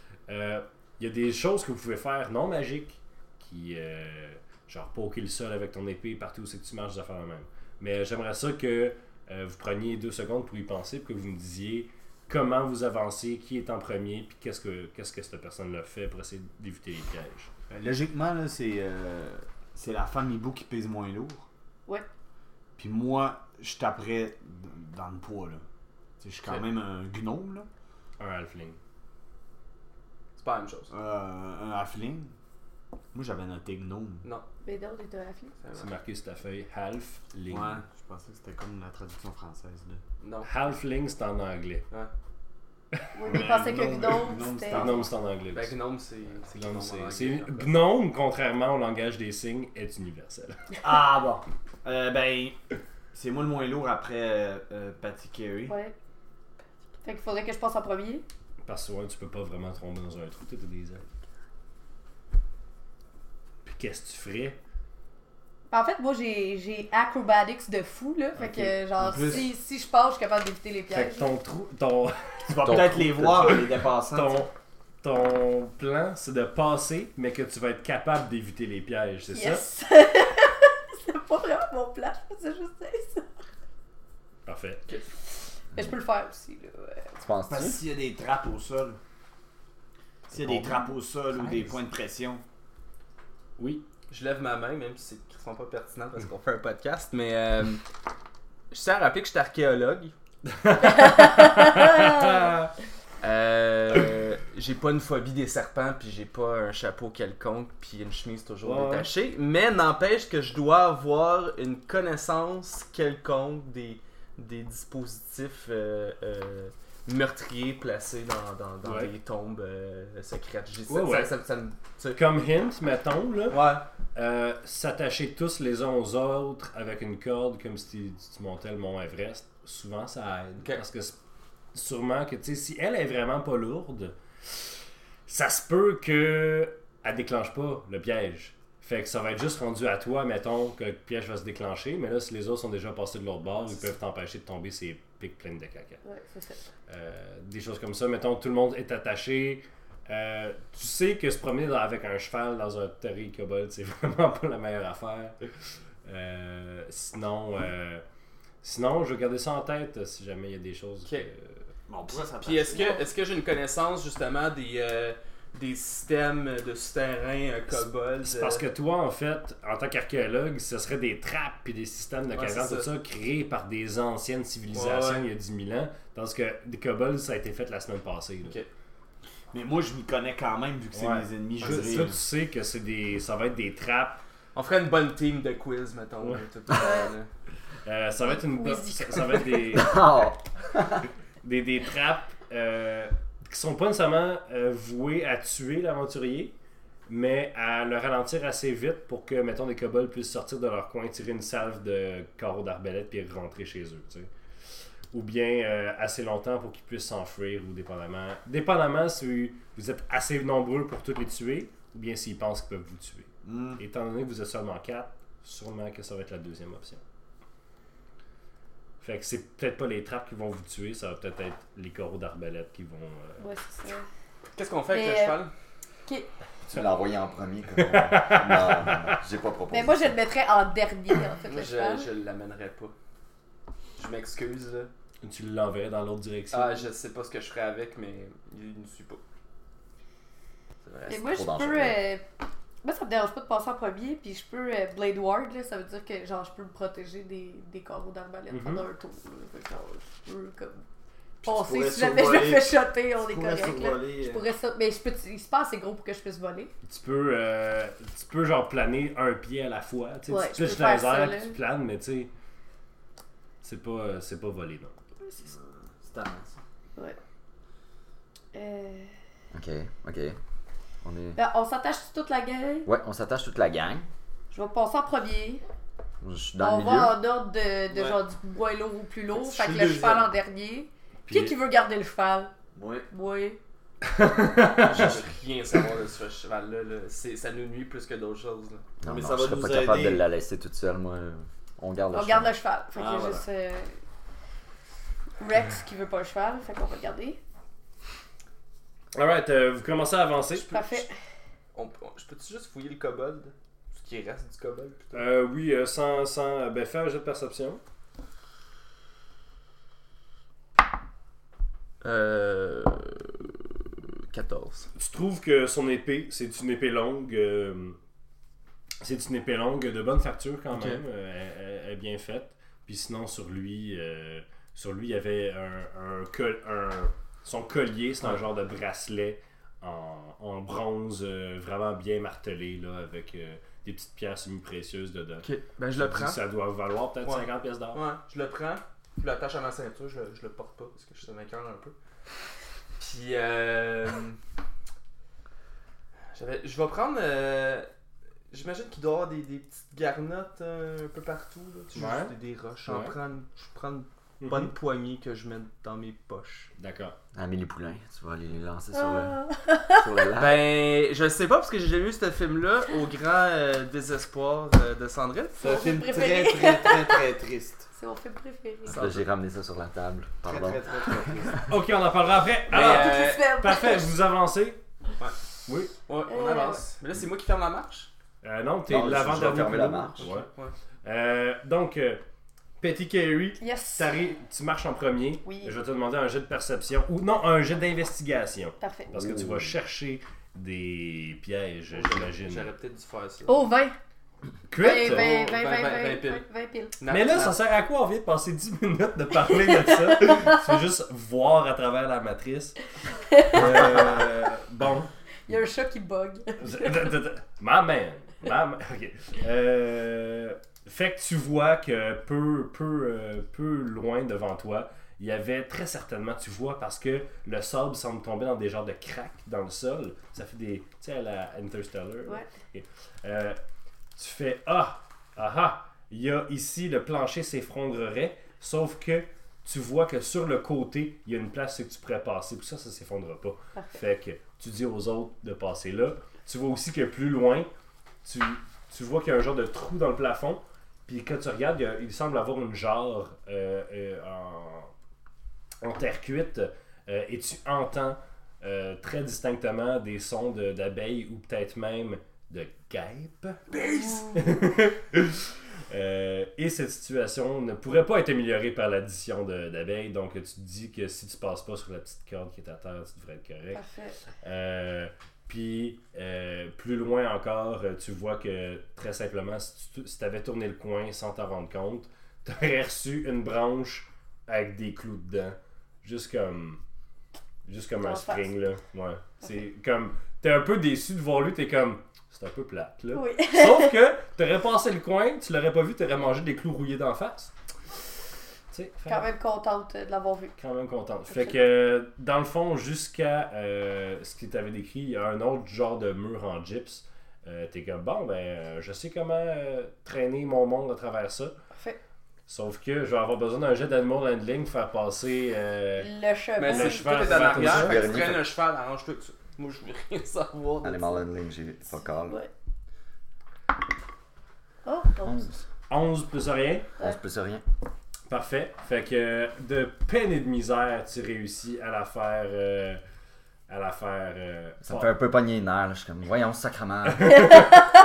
Euh, Il y a des choses que vous pouvez faire non magiques, qui, euh, genre, poker le sol avec ton épée partout où c'est que tu marches, des affaires de même. Mais j'aimerais ça que euh, vous preniez deux secondes pour y penser, puis que vous me disiez comment vous avancez, qui est en premier, puis qu'est-ce que, qu'est-ce que cette personne-là fait pour essayer d'éviter les pièges. Euh, Logiquement, là, c'est euh, c'est la femme hibou qui pèse moins lourd. Ouais. Puis moi, je taperais d- dans le poids, là. Tu sais, Je suis quand Ok. même un gnome, là. Un halfling. C'est pas la même chose. hein. Euh, un halfling. Moi, j'avais noté gnome. Non. Mais non, t'es un halfling. C'est marqué sur ta feuille halfling. Ouais, je pensais que c'était comme la traduction française, là. Non. Halfling, c'est en anglais. Oui, mais Ouais, il pensait que gnome, gnome, gnome, c'était... c'est un- Gnome, c'est en anglais. Ben, aussi. gnome, hein. c'est. Gnome, en c'est- anglais, c'est- en fait. Gnome, contrairement au langage des signes, est universel. Ah, bon. Euh, ben, c'est moi le moins lourd après euh, euh, Patty Carey. Ouais. Fait qu'il faudrait que je passe en premier. Parce que ouais, tu peux pas vraiment tomber dans un trou, t'es des ailes. Puis qu'est-ce que tu ferais? Ben, En fait, moi, j'ai j'ai acrobatics de fou, là. Fait Ok. que, genre, En plus- si, si je passe, je suis capable d'éviter les Fait pièges. que ton trou. Ton, Tu vas Ton peut-être trou, les voir, les dépassants. ton, ton plan, c'est de passer, mais que tu vas être capable d'éviter les pièges, c'est ça? yes! C'était pas vraiment mon plan, je faisais juste ça. Parfait. Mais je peux le faire aussi, là. ouais. Tu penses-tu? Parce que s'il y a des trappes au sol. S'il y a des trappes au sol ou des points de pression. Oui. Je lève ma main, même si c'est sont pas pertinent parce qu'on fait un podcast, mais. euh, Je tiens à rappeler que je suis archéologue. Euh, j'ai pas une phobie des serpents, puis j'ai pas un chapeau quelconque, puis une chemise toujours Ouais. détachée. Mais n'empêche que je dois avoir une connaissance quelconque des, des dispositifs euh, euh, meurtriers placés dans, dans, dans Ouais. des tombes euh, secrètes. J'ai- Ouais, ouais. Ça, ça- ça me- Comme hint, mettons, là. Ouais. Euh, s'attacher tous les uns aux autres avec une corde comme si tu, tu montais le mont Everest, souvent ça aide. Ok. Parce que c'est- sûrement que, tu sais, si elle est vraiment pas lourde, ça se peut que elle déclenche pas le piège. Fait que ça va être juste rendu à toi, mettons, que le piège va se déclencher, mais là, si les autres sont déjà passés de l'autre bord, ils peuvent t'empêcher de tomber ces pics pleines de caca. Ouais, c'est ça. Euh, des choses comme ça. Mettons, tout le monde est attaché. Euh, tu sais que se promener dans- avec un cheval dans un terry kobold, c'est vraiment pas la meilleure affaire. Euh, sinon, euh, sinon, je vais garder ça en tête euh, si jamais il y a des choses. Ok. que- Bon, pourquoi ça Puis est-ce que, est que j'ai une connaissance justement des, euh, des systèmes de souterrains euh, kobold. C'est parce que toi, en fait, en tant qu'archéologue, ce serait des trappes puis des systèmes de Ouais, cavernes, c'est tout ça. ça, créés par des anciennes civilisations Ouais, ouais. il y a 10 000 ans. Tandis que des kobolds, ça a été fait la semaine passée. là. Ok. Mais moi, je m'y connais quand même, vu que Ah, c'est Ouais. mes ennemis Je- jurés. ça, tu sais que c'est des, ça va être des trappes. On ferait une bonne team de quiz, mettons. Ouais. là, tout le temps, là. euh, ça va être une, Oui, dis- ça, ça va être des, Oh! des, des trappes euh, qui sont pas nécessairement euh, vouées à tuer l'aventurier, mais à le ralentir assez vite pour que, mettons, des kobolds puissent sortir de leur coin, tirer une salve de carreau d'arbalète puis rentrer chez eux, tu sais. Ou bien euh, assez longtemps pour qu'ils puissent s'enfuir, ou dépendamment. Dépendamment si vous êtes assez nombreux pour tous les tuer, ou bien s'ils pensent qu'ils peuvent vous tuer. Hmm. Étant donné que vous êtes seulement 4, sûrement que ça va être la deuxième option. Fait que c'est peut-être pas les trappes qui vont vous tuer, ça va peut-être être les coraux d'arbalète qui vont. euh, Ouais, c'est ça. Qu'est-ce qu'on fait avec Mais, le euh, cheval Tu l'as envoyé en premier. comme on- Non, non, non, j'ai pas proposé. Mais moi, je le mettrais en dernier, en fait, Moi, le je, cheval. je l'amènerais pas. Je m'excuse, là. Tu l'enverrais dans l'autre direction. Ah, je sais pas ce que je ferais avec, mais il ne suit pas. C'est vrai. Et moi, je trop dangereux. peux. euh, Moi, ça me dérange pas de passer en premier, puis je peux euh, Blade Ward, là, ça veut dire que genre, je peux me protéger des, des carreaux d'arbalète Mhm. pendant un tour. là. Fait que, genre, je peux comme. Mm-hmm. tu pourrais Passer, si jamais je me survoler- fais shotter, on Tu est pourrais correct. là. survoler, Je euh, pourrais ça, mais je peux, il se passe assez gros pour que je puisse voler. Tu peux, euh, tu peux genre planer un pied à la fois. tu sais, Ouais, tu je peux touches dans les faire ça, airs là. puis tu planes, mais tu sais. C'est pas, euh, c'est pas volé, non. C'est talent, ça. Euh, Ok, ok. On est. ben, on s'attache sur toute la gang. Ouais, on s'attache toute la gang. Je vais passer en premier. Je suis dans on le milieu. va en ordre de, de Ouais. genre du moins lourd au plus lourd. Fait Fait que que je le suis cheval deuxième. en dernier. Puis- Qui qui veut garder le cheval? Ouais. Moi. Je veux rien savoir de ce cheval-là. là. C'est- Ça nous nuit plus que d'autres choses. là. Non, Mais non, ça va je serais nous pas capable de aider. la laisser toute seule, moi. On garde le On cheval. garde le cheval. Fait que Ah, juste voilà. euh, Rex qui veut pas le cheval, fait qu'on va le garder. Alright, euh, vous commencez à avancer. Parfait. On, on- je peux-tu juste fouiller le kobold Ce qui reste du kobold plutôt Euh, oui, euh, sans, sans. Ben, fais un jeu de perception. Euh. 14. tu trouves que son épée, c'est une épée longue. euh, c'est une épée longue de bonne facture quand Ok. même. euh, elle- elle- elle est bien faite. Puis sinon, sur lui, euh, sur lui, il y avait un, un col- un- son collier, c'est un genre de bracelet en, en bronze euh, vraiment bien martelé là, avec euh, des petites pierres semi-précieuses dedans. Ok, ben je le Tu dis prends. que Ça doit valoir peut-être Ouais. 50 pièces d'or. Ouais, je le prends, je l'attache à ma ceinture, je, le- je le porte pas parce que je suis un cœur un peu. Puis, euh. j'avais- Je vais prendre. euh, J'imagine qu'il doit y avoir des, des petites garnottes euh, un peu partout. Là. Tu sais, Ouais. juste des, des roches. J'en Ouais. prends une- je prends une Mhm. bonne poignée que je mets dans mes poches. D'accord. Amélie Poulain, tu vas aller les lancer sur le, Ah. sur le lac. Ben, je sais pas parce que j'ai vu ce film-là au grand euh, désespoir euh, de Sandrine. C'est un Mon film film très, préféré. très, très, très triste. C'est mon film préféré. Là, j'ai ramené ça sur la table. Très, Pardon. très, très, très triste. Ok, on en parlera après. Mais, Alors, euh, Ah, Toutes les semaines. parfait, vous avancez. Oui. Ouais, on Euh, avance. Mais là, c'est moi qui ferme la marche. Euh, non, t'es Non, je- l'avant je vais fermer la dernier. marche. Ouais. Ouais. Euh, donc, euh, Petit Carey, Yes. t'arrives- tu marches en premier. Oui. Je vais te demander un jet de perception ou non, un jet d'investigation. Parfait. Parce que tu Ouh. vas chercher des pièges, j'imagine. J'aurais peut-être dû faire ça. Oh, 20. 20, Crit! Oh, 20, 20, vingt, 20, vingt, vingt 20, piles. 20 piles. Mais là, ça sert à quoi? On vient de passer 10 minutes de parler de ça. tu veux juste voir à travers la matrice. Euh, bon. Il y a un chat qui bug. Ma man. Ma man. Ok. Euh, fait que tu vois que peu, peu, euh, peu loin devant toi, il y avait très certainement, tu vois, parce que le sable semble tomber dans des genres de cracks dans le sol. Ça fait des. Tu sais, à la Interstellar. Ouais. Ok. Euh, tu fais Ah Ah ah Il y a ici, le plancher s'effondrerait, sauf que. Tu vois que sur le côté, il y a une place que tu pourrais passer. Puis ça, ça s'effondre pas. Fait que tu dis aux autres de passer là. Tu vois aussi que plus loin, tu, tu vois qu'il y a un genre de trou dans le plafond. Puis quand tu regardes, il, y a- il semble avoir une jarre euh, euh, en, en terre cuite. euh, et tu entends euh, très distinctement des sons de- d'abeilles ou peut-être même de guêpes. Euh, et cette situation ne pourrait pas être améliorée par l'addition de- d'abeilles. Donc tu te dis que si tu passes pas sur la petite corde qui est à terre, tu devrais être correct. Parfait. Euh, Puis euh, plus loin encore, euh, tu vois que très simplement, si tu si avais tourné le coin sans t'en rendre compte, tu aurais reçu une branche avec des clous dedans. Juste comme. Juste comme un En face. spring, là. Ouais. C'est comme. T'es un peu déçu de voir lui, t'es comme. C'est un peu plate, là. Oui. Sauf que t'aurais passé le coin, tu l'aurais pas vu, t'aurais mangé des clous rouillés d'en face. Tu sais, fait- Quand même contente euh, de l'avoir vu. quand même contente. Fait que, euh, dans le fond, jusqu'à euh, ce qu'il t'avait décrit, il y a un autre genre de mur en gyps. Euh, T'es comme, bon, ben, euh, je sais comment euh, traîner mon monde à travers ça. Parfait. Sauf que je vais avoir besoin d'un jet d'animal handling pour faire passer. euh, Le cheval. Mais le c'est tout cheval, est ça en va être arrière, aussi fait que tu vernis, traînes fait- un cheval, arrange-toi avec ça. Moi, je veux rien savoir. de Animal ça. Handling, j'ai pas call. Ouais. Oh, 11. 11. 11 plus rien. On se peut ça rien. Parfait. Fait que euh, de peine et de misère, tu réussis à la faire. euh, à la faire. euh, Ça me pas- fait un peu pogner les nerfs, là. Je suis comme, voyons, sacrement.